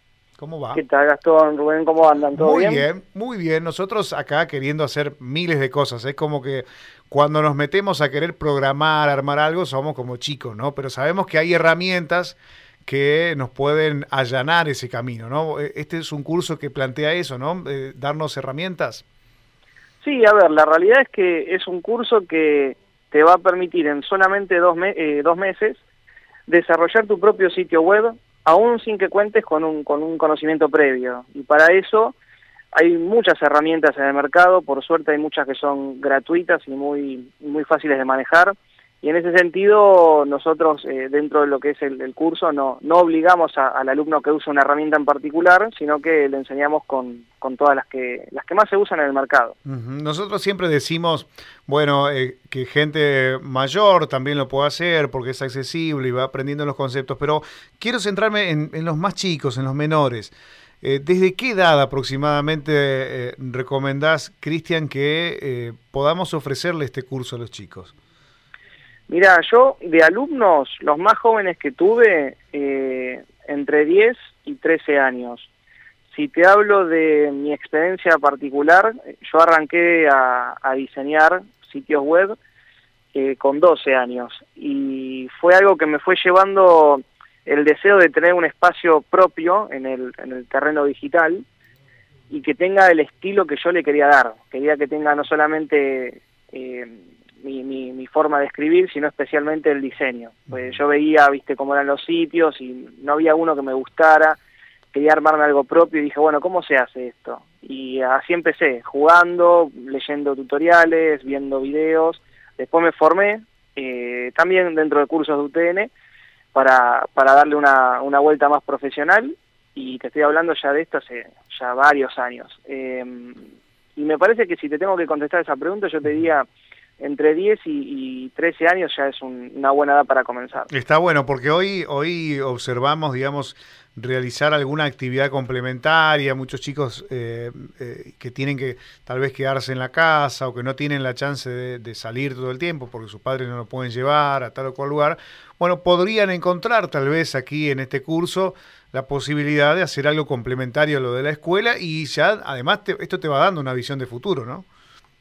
¿Cómo va? ¿Qué tal, Gastón? Rubén, ¿cómo andan? ¿Todo muy bien? bien? Muy bien, Nosotros acá queriendo hacer miles de cosas. Es como que cuando nos metemos a querer programar, armar algo, somos como chicos, ¿no? Pero sabemos que hay herramientas que nos pueden allanar ese camino, ¿no? E, este es un curso que plantea eso, ¿no? Eh, darnos herramientas. Sí, a ver, la realidad es que es un curso que te va a permitir en solamente dos, eh, dos meses desarrollar tu propio sitio web aún sin que cuentes con un, con un conocimiento previo. Y para eso hay muchas herramientas en el mercado, por suerte hay muchas que son gratuitas y muy, muy fáciles de manejar. Y en ese sentido, nosotros eh, dentro de lo que es el, curso no, no obligamos al alumno que use una herramienta en particular, sino que le enseñamos con, con todas las que, las que más se usan en el mercado. Nosotros siempre decimos, bueno, eh, que gente mayor también lo puede hacer porque es accesible y va aprendiendo los conceptos, pero quiero centrarme en, en los más chicos, en los menores. Eh, ¿Desde qué edad aproximadamente recomendás, Cristian, que podamos ofrecerle este curso a los chicos? Mira, yo de alumnos, los más jóvenes que tuve, eh, entre 10 y 13 años. Si te hablo de mi experiencia particular, yo arranqué a, diseñar sitios web eh, con 12 años y fue algo que me fue llevando el deseo de tener un espacio propio en el, en el terreno digital y que tenga el estilo que yo le quería dar. Quería que tenga no solamente... Eh, mi, mi, forma de escribir, sino especialmente el diseño. Pues yo veía, viste, cómo eran los sitios y no había uno que me gustara, quería armarme algo propio y dije, bueno, ¿cómo se hace esto? Y así empecé, jugando, leyendo tutoriales, viendo videos, después me formé, eh, también dentro de cursos de UTN, para, para darle una, una vuelta más profesional y te estoy hablando ya de esto hace ya varios años. Eh, y me parece que si te tengo que contestar esa pregunta, yo te diría entre 10 y, 13 años ya es una buena edad para comenzar. Está bueno, porque hoy, hoy observamos, digamos, realizar alguna actividad complementaria, muchos chicos eh, eh, que tienen que tal vez quedarse en la casa o que no tienen la chance de, salir todo el tiempo porque sus padres no lo pueden llevar a tal o cual lugar, bueno, podrían encontrar tal vez aquí en este curso la posibilidad de hacer algo complementario a lo de la escuela y ya además esto te va dando una visión de futuro, ¿no?